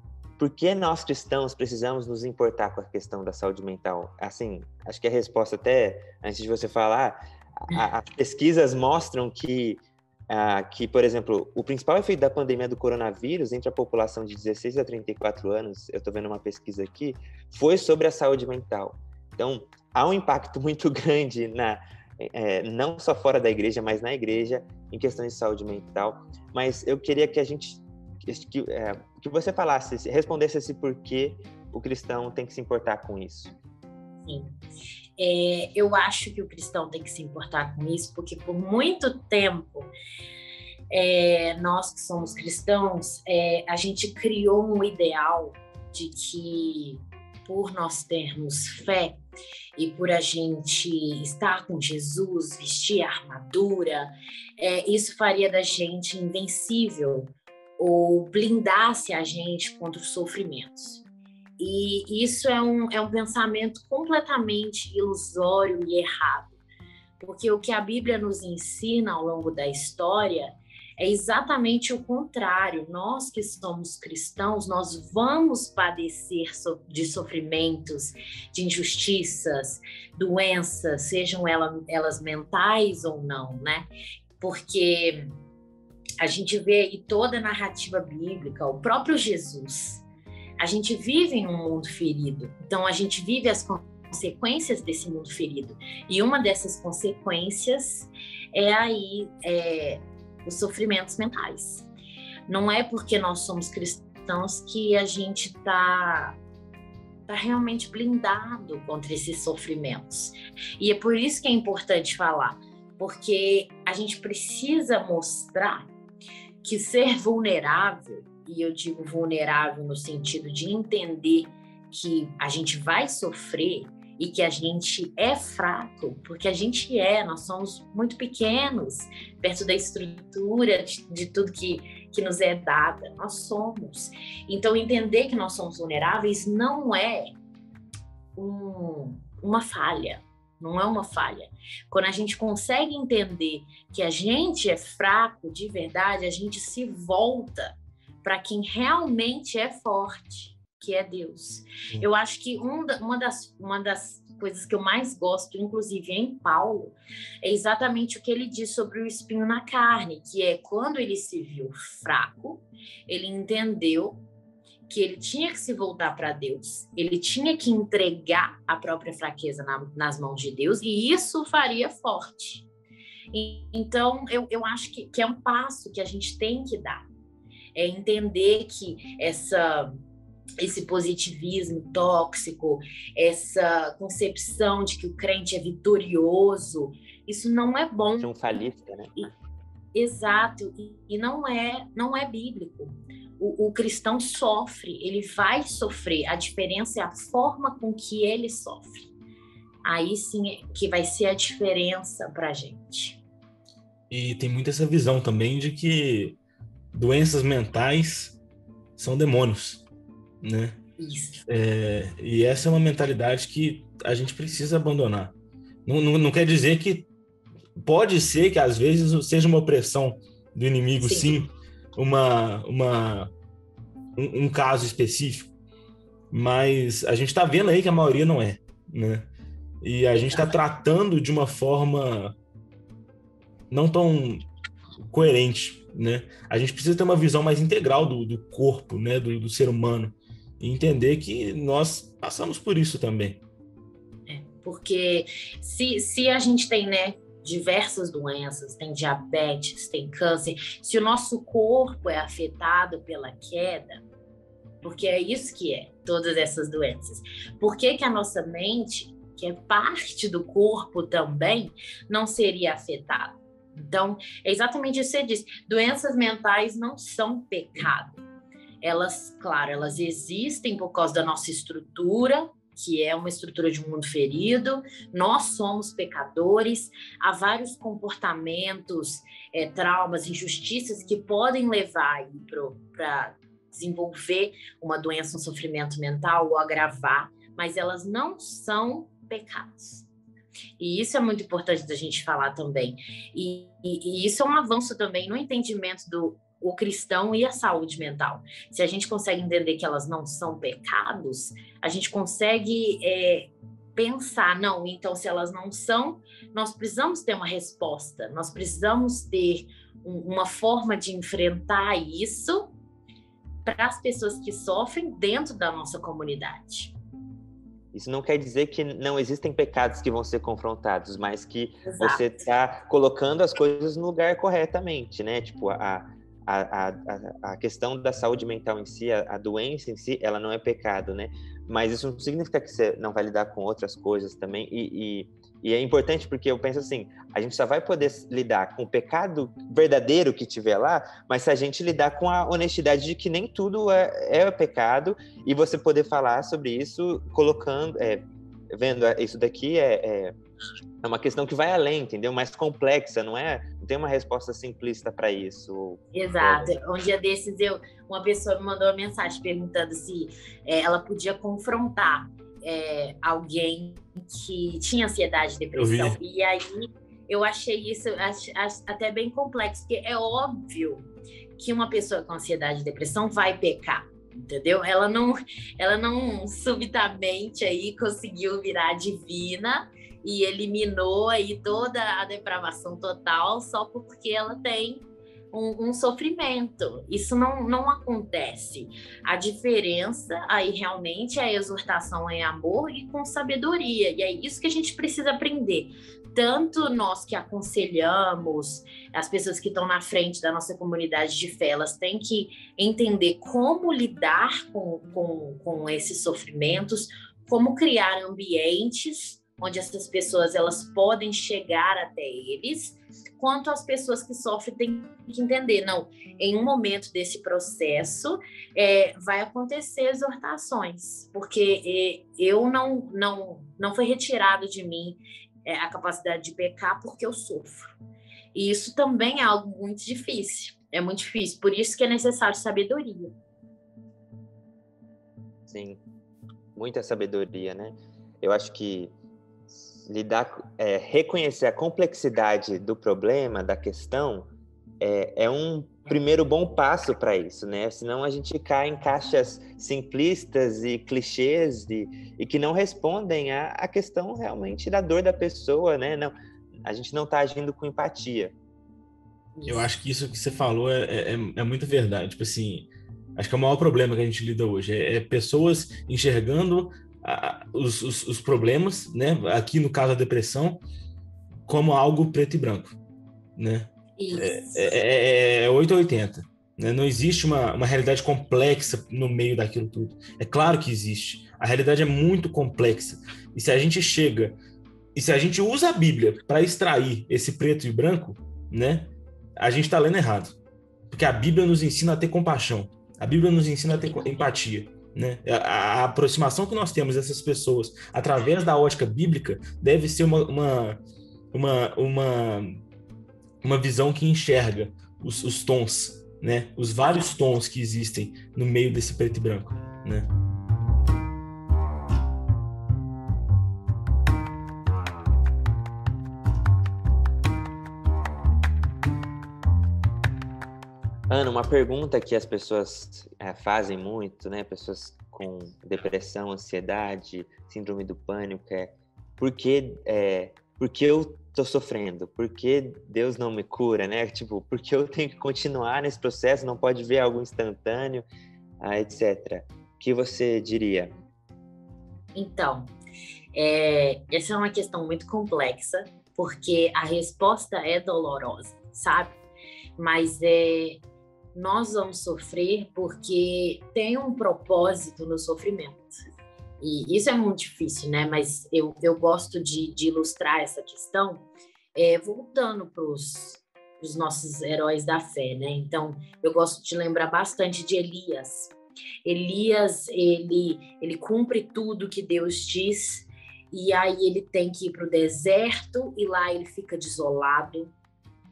por que nós cristãos precisamos nos importar com a questão da saúde mental? Assim, acho que a resposta até, antes de você falar, as pesquisas mostram que, que, por exemplo, o principal efeito da pandemia do coronavírus entre a população de 16 a 34 anos, eu estou vendo uma pesquisa aqui, foi sobre a saúde mental. Então, há um impacto muito grande na, é, não só fora da igreja, mas na igreja, em questões de saúde mental. Mas eu queria que a gente, que, é, que você falasse, respondesse esse porquê o cristão tem que se importar com isso. Sim. É, eu acho que o cristão tem que se importar com isso, porque por muito tempo é, nós que somos cristãos, é, a gente criou um ideal de que por nós termos fé e por a gente estar com Jesus, vestir a armadura, é, isso faria da gente invencível ou blindasse a gente contra os sofrimentos. E isso é um, é um pensamento completamente ilusório e errado, porque o que a Bíblia nos ensina ao longo da história é exatamente o contrário. Nós que somos cristãos, nós vamos padecer de sofrimentos, de injustiças, doenças, sejam elas mentais ou não, né? Porque a gente vê aí toda a narrativa bíblica, o próprio Jesus. A gente vive em um mundo ferido, então a gente vive as consequências desse mundo ferido. E uma dessas consequências é aí é, os sofrimentos mentais. Não é porque nós somos cristãos que a gente está tá realmente blindado contra esses sofrimentos. E é por isso que é importante falar, porque a gente precisa mostrar que ser vulnerável, e eu digo vulnerável no sentido de entender que a gente vai sofrer e que a gente é fraco, porque a gente é, nós somos muito pequenos perto da estrutura de, de tudo que, que nos é dada, nós somos. Então, entender que nós somos vulneráveis não é um, uma falha, não é uma falha. Quando a gente consegue entender que a gente é fraco de verdade, a gente se volta para quem realmente é forte que é Deus. Eu acho que um da, uma, das, uma das coisas que eu mais gosto, inclusive em Paulo, é exatamente o que ele diz sobre o espinho na carne, que é quando ele se viu fraco, ele entendeu que ele tinha que se voltar para Deus, ele tinha que entregar a própria fraqueza na, nas mãos de Deus, e isso faria forte. E, então, eu, eu acho que, que é um passo que a gente tem que dar. É entender que essa esse positivismo tóxico, essa concepção de que o crente é vitorioso, isso não é bom. Triunfalista, né? E, exato, e, e, não é não é bíblico. O, o, cristão sofre, ele vai sofrer. A diferença é a forma com que ele sofre. Aí sim é que vai ser a diferença para gente. E tem muito essa visão também de que doenças mentais são demônios né? Isso. É, e essa é uma mentalidade que a gente precisa abandonar. Não, não, não, quer dizer que pode ser que às vezes seja uma opressão do inimigo, sim, sim uma, uma, um, um, caso específico, mas a gente está vendo aí que a maioria não é, né? E a gente está tratando de uma forma não tão coerente, né? A gente precisa ter uma visão mais integral do, do corpo, né? Do, do ser humano e entender que nós passamos por isso também. É, porque se, se a gente tem, né, diversas doenças, tem diabetes, tem câncer, se o nosso corpo é afetado pela queda, porque é isso que é, todas essas doenças. Por que, que a nossa mente, que é parte do corpo também, não seria afetada? Então, é exatamente isso que você disse. Doenças mentais não são pecado. Elas, claro, elas existem por causa da nossa estrutura, que é uma estrutura de um mundo ferido. Nós somos pecadores. Há vários comportamentos, é, traumas, injustiças que podem levar para desenvolver uma doença, um sofrimento mental ou agravar, mas elas não são pecados. E isso é muito importante da gente falar também. E, e, e, isso é um avanço também no entendimento do o cristão e a saúde mental. Se a gente consegue entender que elas não são pecados, a gente consegue é, pensar, não, então se elas não são, nós precisamos ter uma resposta, nós precisamos ter um, uma forma de enfrentar isso para as pessoas que sofrem dentro da nossa comunidade. Isso não quer dizer que não existem pecados que vão ser confrontados, mas que Exato. você está colocando as coisas no lugar corretamente, né? Tipo, a, a, a, a questão da saúde mental em si, a, a, doença em si, ela não é pecado, né? Mas isso não significa que você não vai lidar com outras coisas também. E, e, e, é importante porque eu penso assim: a gente só vai poder lidar com o pecado verdadeiro que tiver lá, mas se a gente lidar com a honestidade de que nem tudo é, é pecado e você poder falar sobre isso colocando, é, vendo isso daqui é, é é uma questão que vai além, entendeu? Mais complexa, não é? Não tem uma resposta simplista para isso. Exato. Um dia desses eu, uma pessoa me mandou uma mensagem perguntando se é, ela podia confrontar é, alguém que tinha ansiedade e depressão. E aí eu achei isso ach, ach, até bem complexo, porque é óbvio que uma pessoa com ansiedade e depressão vai pecar entendeu? Ela não, ela não subitamente aí conseguiu virar divina e eliminou aí toda a depravação total só porque ela tem um, um, sofrimento. Isso não, não acontece. A diferença aí realmente é a exortação em amor e com sabedoria. E é isso que a gente precisa aprender. Tanto nós que aconselhamos, as pessoas que estão na frente da nossa comunidade de fé, elas têm que entender como lidar com, com, com esses sofrimentos, como criar ambientes onde essas pessoas elas podem chegar até eles, quanto as pessoas que sofrem têm que entender, não, em um momento desse processo é, vai acontecer exortações, porque é, eu não, não, não foi retirado de mim é, a capacidade de pecar porque eu sofro. E isso também é algo muito difícil, é muito difícil, por isso que é necessário sabedoria. Sim, muita sabedoria, né? Eu acho que lidar, é, reconhecer a complexidade do problema, da questão, é, é um primeiro bom passo para isso, né? Senão a gente cai em caixas simplistas e clichês e, e que não respondem à, à questão realmente da dor da pessoa, né? Não, a gente não está agindo com empatia. Eu acho que isso que você falou é, é, é muito verdade. Tipo assim, acho que é o maior problema que a gente lida hoje. É, é pessoas enxergando a, os, os, os, problemas, né? Aqui no caso a depressão, como algo preto e branco, né? Isso. É, é, é 880. É né? Não existe uma, uma realidade complexa no meio daquilo tudo. É claro que existe. A realidade é muito complexa. E se a gente chega e se a gente usa a Bíblia para extrair esse preto e branco, né? A gente está lendo errado. Porque a Bíblia nos ensina a ter compaixão. A Bíblia nos ensina a ter empatia. Né? A, a, aproximação que nós temos dessas pessoas através da ótica bíblica deve ser uma, uma, uma, uma, uma visão que enxerga os, os tons, né? os vários tons que existem no meio desse preto e branco. Né? Ana, uma pergunta que as pessoas é, fazem muito, né? Pessoas com depressão, ansiedade, síndrome do pânico, é por que, é, por que eu tô sofrendo? Por que Deus não me cura, né? Tipo, por que eu tenho que continuar nesse processo? Não pode ver algo instantâneo, ah, etc. O que você diria? Então, é, essa é uma questão muito complexa, porque a resposta é dolorosa, sabe? Mas é, nós vamos sofrer porque tem um propósito no sofrimento. E isso é muito difícil, né? Mas eu, eu gosto de, de ilustrar essa questão é, voltando para os os nossos heróis da fé, né? Então, eu gosto de lembrar bastante de Elias. Elias, ele, ele cumpre tudo que Deus diz, e aí ele tem que ir para o deserto, e lá ele fica desolado.